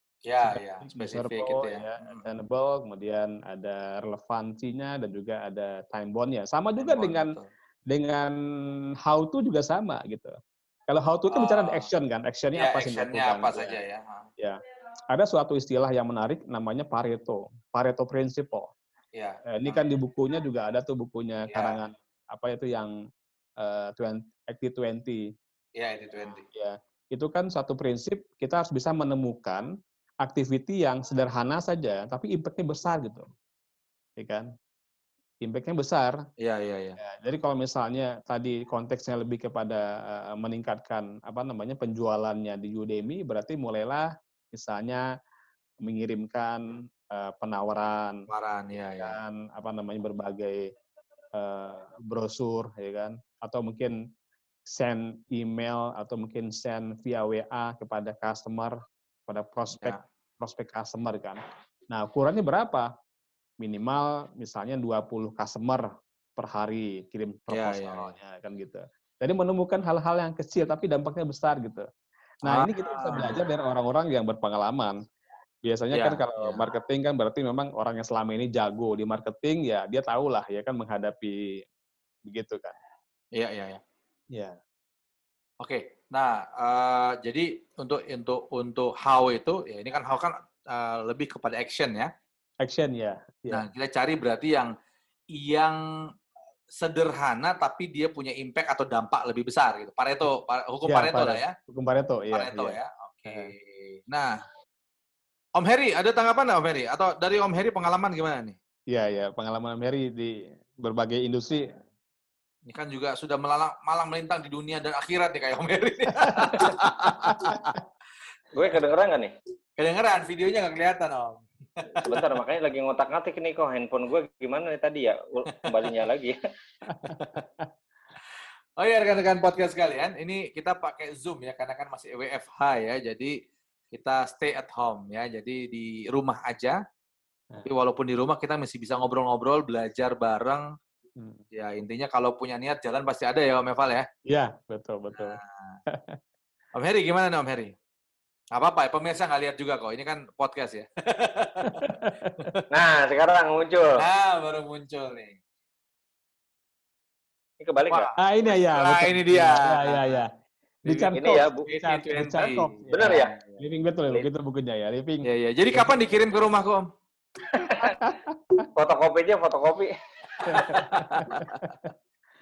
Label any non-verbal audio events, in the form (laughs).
Ya, ya, spesifik gitu ya. ya attainable, kemudian ada relevansinya dan juga ada time bound-nya. Sama juga dengan betul. dengan how to juga sama gitu. Kalau how to itu oh. bicara action kan, actionnya ya, apa sih? Actionnya apa saja ya. Ya. Ada suatu istilah yang menarik namanya Pareto, Pareto Principle. Ya. Eh, ini kan di bukunya juga ada tuh bukunya ya. karangan apa itu yang uh, 80-20. Ya, 80-20. Ya. Itu kan satu prinsip kita harus bisa menemukan activity yang sederhana saja, tapi impact-nya besar gitu. Ya kan? Impact-nya besar. Iya, iya, iya. Ya, jadi kalau misalnya tadi konteksnya lebih kepada uh, meningkatkan apa namanya penjualannya di Udemy, berarti mulailah misalnya mengirimkan uh, penawaran, penawaran ya, ya. kan apa namanya berbagai uh, brosur ya kan atau mungkin send email atau mungkin send via WA kepada customer pada prospek ya. prospek customer kan. Nah, ukurannya berapa? Minimal misalnya 20 customer per hari kirim proposalnya ya, ya. kan gitu. Jadi menemukan hal-hal yang kecil tapi dampaknya besar gitu. Nah, ah. ini kita bisa belajar dari orang-orang yang berpengalaman. Biasanya ya, kan kalau ya. marketing kan berarti memang orang yang selama ini jago di marketing ya dia tahu lah ya kan menghadapi begitu kan. Iya, iya, iya. Ya. Oke. Nah, uh, jadi untuk untuk untuk how itu ya ini kan how kan uh, lebih kepada action ya. Action ya. ya. Nah, kita cari berarti yang yang sederhana tapi dia punya impact atau dampak lebih besar gitu. Pareto, hukum ya, Pareto lah ya. Hukum Pareto, iya. Pareto ya. ya. Oke. Okay. Nah, Om Heri, ada tanggapan nggak Om Heri? Atau dari Om Heri pengalaman gimana nih? Iya, iya. Pengalaman Om Heri di berbagai industri ini kan juga sudah melalang, malang melintang di dunia dan akhirat nih kayak Om Heri. (laughs) Gue kedengeran nggak nih? Kedengeran, videonya nggak kelihatan Om. Sebentar, makanya lagi ngotak-ngatik nih kok handphone gue gimana nih tadi ya, kembalinya lagi. (laughs) oh iya rekan-rekan podcast kalian, ini kita pakai Zoom ya, karena kan masih WFH ya, jadi kita stay at home ya, jadi di rumah aja. Tapi walaupun di rumah kita masih bisa ngobrol-ngobrol, belajar bareng, Hmm. Ya intinya kalau punya niat jalan pasti ada ya Om Eval ya. Iya betul betul. Nah. Om Heri gimana nih Om Heri? Apa apa ya pemirsa nggak lihat juga kok. Ini kan podcast ya. (laughs) nah sekarang muncul. Nah baru muncul nih. Ini kebalik nggak? Ah ini ya. Nah ini dia. Ya ya ya. Di ini ya bu. Benar ya? Living betul ya, begitu bukunya ya. Living. Ya ya. Jadi kapan dikirim ke rumahku Om? (laughs) fotokopi aja (laughs) fotokopi.